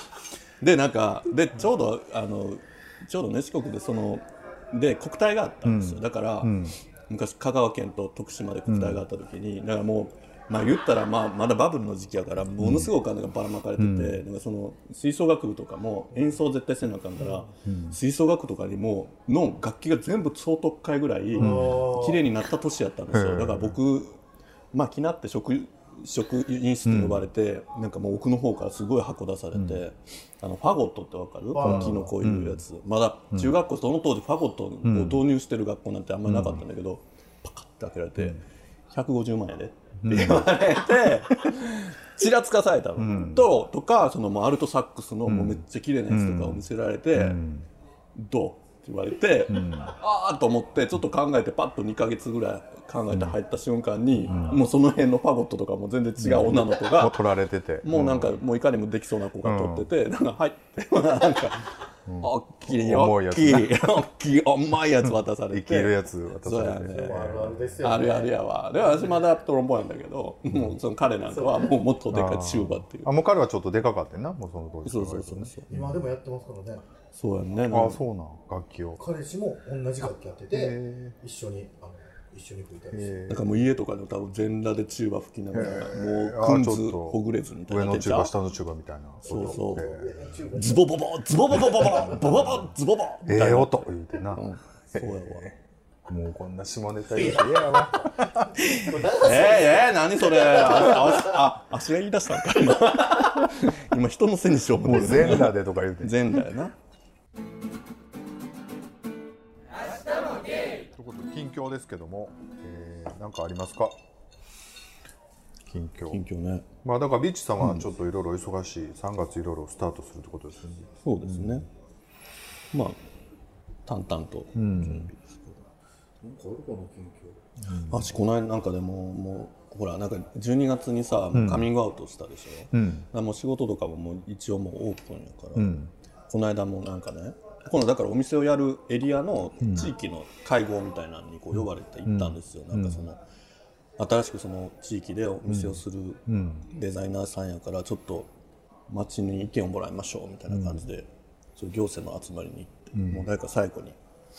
でなんかでちょうどあのちょうどね四国でそので国体があったんですよ、だから、昔香川県と徳島で国体があった時に、だからもうまあ言ったらまあまだバブルの時期やからものすごいお金がばらまかれてて、なんかその吹奏楽部とかも演奏絶対せなあかんから、吹奏楽部とかにもの楽器が全部総特会ぐらい綺麗になった年やったんですよ、だから僕まあ、きなって職職員室と呼ばれて、なんかもう奥の方からすごい箱出されて、あのファゴットってわかる楽器のこういうやつ、まだ中学校その当時ファゴットを導入してる学校なんてあんまりなかったんだけど、パカッて開けられて、150万円やでって言われ て、ちらつかされたの、ととかそのもうアルトサックスのもうめっちゃ綺麗なやつとかを見せられて、どうって言われて、ああと思ってちょっと考えてパッと2か月ぐらい考えて入った瞬間に、もうその辺のファゴットとかも全然違う女の子もうが、取られててもうなんかもういかにもできそうな子が撮ってて、なんか入ってなんか。大きい重い大やつきい大きい重いやつ渡され生てきるやつ渡そうさやれて、ね あるあるですよね。あるあるやわで私まだトロンボーンやんだけど、もうその彼なんかはもうもっとでかいチューバっていうあもう彼はちょっとでかかってんなもうその当時そうそうそうそう今でもやってますからね。そうやんねなんかああそうなん楽器を彼氏も同じ楽器やってて、一緒に、あの、一緒に吹いたりして。なんかもう家とかでも多分全裸でチューバ吹きながら、もうあくんーずちょっとほぐれずみたい上なの中や華ってんちゃ下の中華みたいなうそうそえうズボボボズボボボボボボボボボズボボみたいえなえ音言うてな、そうやわもうこんな下ネタ言うて嫌やわえー、えー、何それあああ足が言い出したんか今今人のせいにしようももう全裸でとか言うて全裸やなということで近況ですけども、えー、なんかありますか近況近況ねまあだからビーチさんはちょっといろいろ忙しい、3月いろいろスタートするってことですよねそうですね、まあ淡々と、なんかあるかな、近況。あしこの間なんかでももうほらなんか12月にさもうカミングアウトしたでしょ、だからもう仕事とかももう一応もうオープンやから、この間もなんかね今度だからお店をやるエリアの地域の会合みたいなのにこう呼ばれて行ったんですよ、なんかその新しくその地域でお店をするデザイナーさんやからちょっと町に意見をもらいましょうみたいな感じで、そういう行政の集まりに行って、もう誰か最後に